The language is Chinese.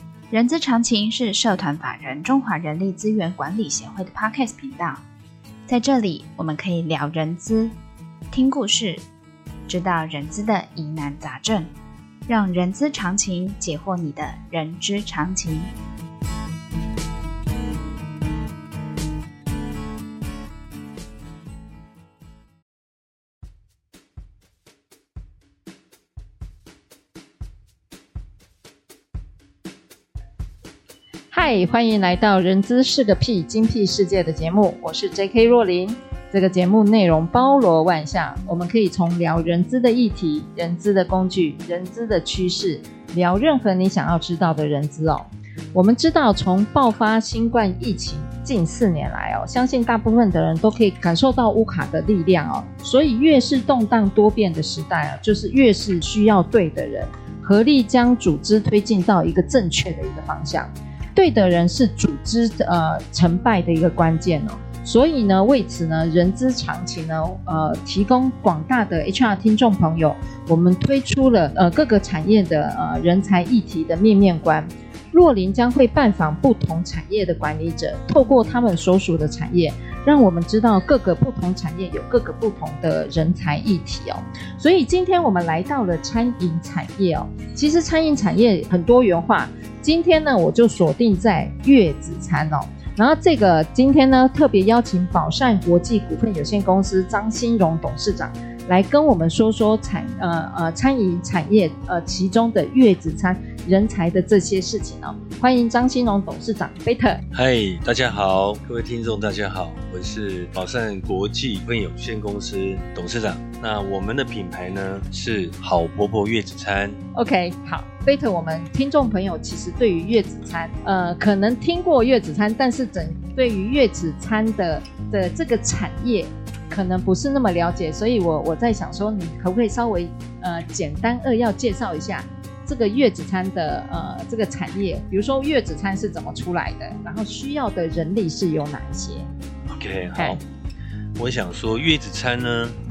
人资常情是社团法人中华人力资源管理协会的 Podcast 频道，在这里我们可以聊人资、听故事，知道人资的疑难杂症，让人资常情解惑你的人之常情。嗨，欢迎来到《人资是个屁精辟世界》的节目，我是 J.K. 若琳。这个节目内容包罗万象，我们可以从聊人资的议题、人资的工具、人资的趋势，聊任何你想要知道的人资哦。我们知道，从爆发新冠疫情近四年来哦，相信大部分的人都可以感受到乌卡的力量哦。所以，越是动荡多变的时代啊，就是越是需要对的人，合力将组织推进到一个正确的一个方向。对的人是组织呃成败的一个关键哦。所以呢，为此呢，人之常情呢，呃，提供广大的 HR 听众朋友，我们推出了呃各个产业的呃人才议题的面面观。若琳将会拜访不同产业的管理者，透过他们所属的产业，让我们知道各个不同产业有各个不同的人才议题哦。所以今天我们来到了餐饮产业哦，其实餐饮产业很多元化，今天呢，我就锁定在月子餐哦。然后这个今天呢，特别邀请宝善国际股份有限公司张兴荣董事长来跟我们说说产呃呃餐饮产业呃其中的月子餐人才的这些事情哦。欢迎张兴荣董事长 Peter。嗨，大家好，各位听众，大家好，我是宝善国际股份有限公司董事长。那我们的品牌呢是好婆婆月子餐， OK，好，Peter，我们听众朋友其实对于月子餐，呃，可能听过月子餐，但是整对于月子餐的的这个产业，可能不是那么了解，所以我我在想说，你可不可以稍微呃简单扼要介绍一下这个月子餐的呃这个产业，比如说月子餐是怎么出来的，然后需要的人力是有哪一些？哎 OK，嗨好，我想说月子餐呢，